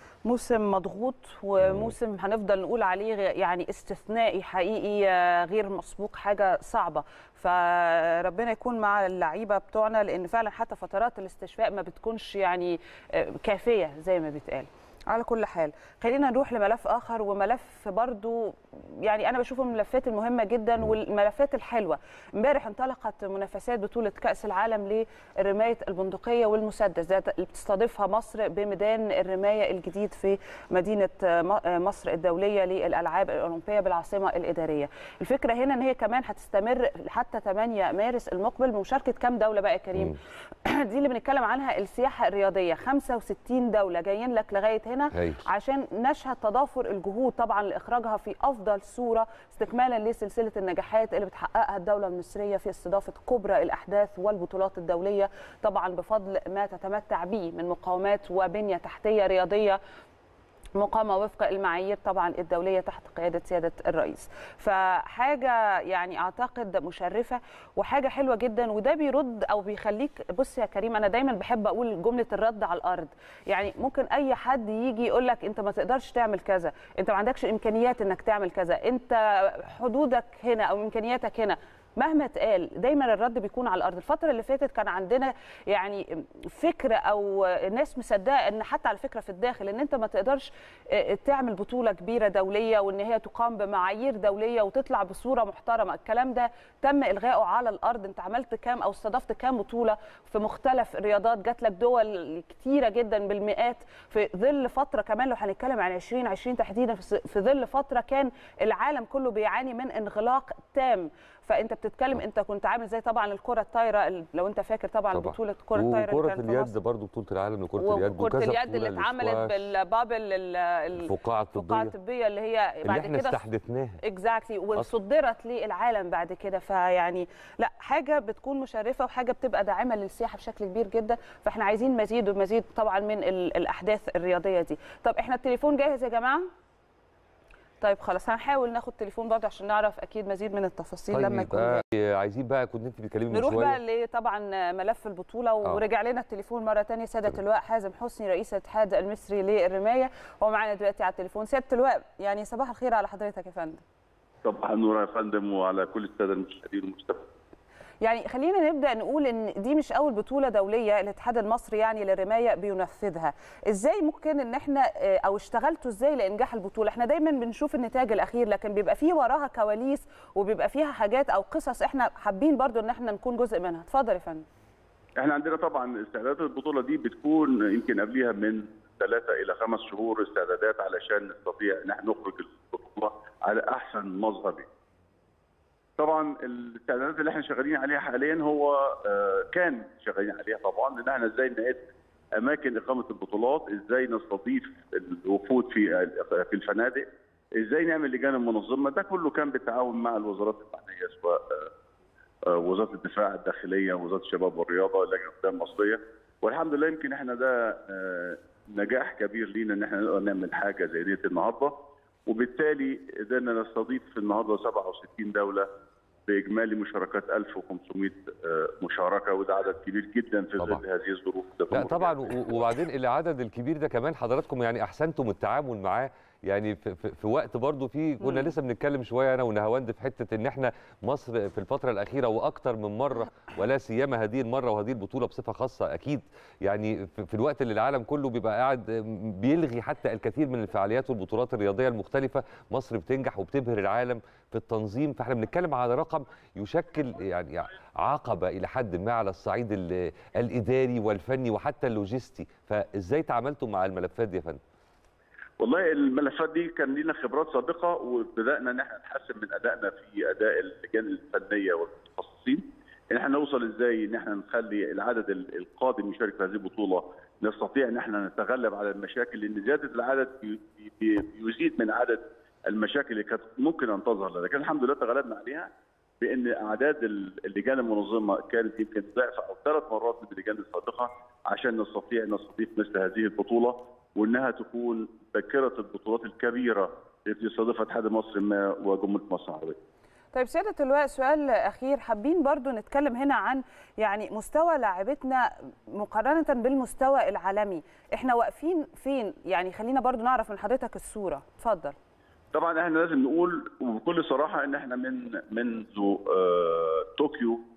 موسم مضغوط وموسم هنفضل نقول عليه يعني استثنائي حقيقي آه، غير مسبوق حاجة صعبة. فربنا يكون مع اللعيبة بتوعنا لأن فعلا حتى فترات الاستشفاء ما بتكونش يعني آه، كافية زي ما بيتقال. على كل حال. خلينا نروح لملف آخر وملف برضو يعني أنا بشوفه من الملفات المهمة جدا والملفات الحلوة. امبارح انطلقت منافسات بطولة كأس العالم لرماية البندقية والمسدس. اللي بتستضيفها مصر بميدان الرماية الجديد في مدينة مصر الدولية للألعاب الأولمبية بالعاصمة الإدارية. الفكرة هنا إن هي كمان هتستمر حتى 8 مارس المقبل بمشاركة كام دولة بقى يا كريم؟ دي اللي بنتكلم عنها السياحة الرياضية. 65 دولة جايين لك لغاية هنا هايل. عشان نشهد تضافر الجهود طبعا لإخراجها في أفضل صورة استكمالا لسلسلة النجاحات اللي بتحققها الدولة المصرية في استضافة كبرى الأحداث والبطولات الدولية طبعا بفضل ما تتمتع به من مقاومات وبنية تحتية رياضية مقامة وفق المعايير طبعا الدولية تحت قيادة سيادة الرئيس. فحاجة يعني أعتقد مشرفة وحاجة حلوة جدا وده بيرد أو بيخليك بص يا كريم أنا دايما بحب أقول جملة الرد على الأرض. يعني ممكن أي حد يجي يقول لك أنت ما تقدرش تعمل كذا أنت ما عندكش إمكانيات أنك تعمل كذا أنت حدودك هنا أو إمكانياتك هنا. مهما اتقال دايما الرد بيكون على الأرض. الفترة اللي فاتت كان عندنا يعني فكره أو الناس مصدقة إن حتى على فكره في الداخل إن أنت ما تقدرش تعمل بطولة كبيرة دولية وإن هي تقام بمعايير دولية وتطلع بصورة محترمة. الكلام ده تم إلغائه على الأرض. أنت عملت كام أو استضفت كام بطولة في مختلف الرياضات جات لك دول كتيرة جدا بالمئات. في ظل فترة كمان لو هنتكلم عن 2020 تحديدا في ظل فترة كان العالم كله بيعاني من انغلاق تام. فانت بتتكلم انت كنت عامل زي طبعا الكرة الطايرة لو انت فاكر طبعا, طبعا. بطولة الكره الطايره وكره اليد برضه بطولة العالم لكرة اليد وكرة اليد اللي اتعملت بالبابل الفقاعه الطبيه الفقاعة الطبية. اللي هي اللي بعد إحنا كده استحدثناها. اكزاكتلي وصدرت للعالم بعد كده. فيعني لا حاجة بتكون مشرفة وحاجة بتبقى داعمة للسياحة بشكل كبير جدا. فاحنا عايزين مزيد ومزيد طبعا من الأحداث الرياضية دي. طب إحنا التليفون جاهز يا جماعة؟ طيب خلاص هنحاول ناخد تليفون برضه عشان نعرف أكيد مزيد من التفاصيل طيب لما يكون آه عايزين بقى كنت انت بتكلمي من نروح شوية؟ بقى طبعا ملف البطولة ورجع لنا التليفون مرة ثانية سياده اللواء حازم حسني رئيس الاتحاد المصري للرماية هو معانا دلوقتي على التليفون. سياده اللواء يعني صباح الخير على حضرتك يا فندم. صباح النور يا فندم وعلى كل السادة المشاهدين والمستمعين. يعني خلينا نبدأ نقول إن دي مش أول بطولة دولية الاتحاد المصري يعني للرماية بينفذها. إزاي ممكن إن إحنا أو اشتغلتوا إزاي لإنجاح البطولة؟ إحنا دايما بنشوف النتاج الأخير لكن بيبقى فيه وراها كواليس وبيبقى فيها حاجات أو قصص إحنا حابين برضو إن إحنا نكون جزء منها. اتفضل يا فندم. إحنا عندنا طبعا استعدادات البطولة دي بتكون يمكن قبلها من ثلاثة إلى خمس شهور استعدادات علشان نستطيع إن إحنا نخرج البطولة على أحسن مظهر. طبعا الاستعدادات اللي إحنا شغالين عليها حاليا هو آه كان شغالين عليها طبعا ان إحنا إزاي نعد أماكن إقامة البطولات، إزاي نستضيف الوفود في في الفنادق، إزاي نعمل لجان منظمه، ده كله كان بالتعاون مع الوزارات المعنيه سواء آه وزارة الدفاع الداخلية، وزارة الشباب والرياضة، اللجنه القيادة المصرية، والحمد لله يمكن إحنا ده آه نجاح كبير لينا إن إحنا نقدر نعمل حاجة زي دي النهارده. وبالتالي قدرنا نستضيف النهارده 67 دولة بإجمالي مشاركات 1500 مشاركة وده عدد كبير جدا في ظل هذه الظروف. لا طبعا. وبعدين العدد الكبير ده كمان حضراتكم يعني أحسنتم التعامل معاه. يعني في, في, في وقت برضه في كنا لسه بنتكلم شوية أنا ونهاوند في حتة إن إحنا مصر في الفترة الأخيرة وأكثر من مرة ولا سيما هذه المرة وهذه البطولة بصفة خاصة أكيد. يعني في, في الوقت اللي العالم كله بيبقى قاعد بيلغي حتى الكثير من الفعاليات والبطولات الرياضية المختلفة مصر بتنجح وبتبهر العالم في التنظيم. فإحنا بنتكلم على رقم يشكل يعني عقبة إلى حد ما على الصعيد الإداري والفني وحتى اللوجستي. فإزاي تعاملتم مع الملفات دي يا فندم؟ والله الملفات دي كان لنا خبرات سابقة وبدانا إن إحنا نحسن من أدائنا في أداء اللجان الفنية والمتخصصين. إن إحنا نوصل إزاي إن إحنا نخلي العدد القادم يشارك في هذه البطولة. نستطيع إن إحنا نتغلب على المشاكل لأن زيادة العدد بيزيد من عدد المشاكل اللي كانت ممكن أن تظهر لكن الحمد لله تغلبنا عليها بإن أعداد اللجان المنظمة كانت يمكن ضعف أو ثلاث مرات من اللجان السابقة عشان نستطيع نستضيف مثل هذه البطولة. وإنها تكون ذاكرة البطولات الكبيرة اللي بيستضيفها اتحاد مصر ما وجمهوريه مصر العربيه. طيب سيادة اللواء سؤال أخير. حابين برضو نتكلم هنا عن يعني مستوى لاعبتنا مقارنة بالمستوى العالمي. إحنا واقفين فين؟ يعني خلينا برضو نعرف من حضرتك الصورة. اتفضل. طبعا إحنا لازم نقول وبكل صراحة إن إحنا من منذ آه طوكيو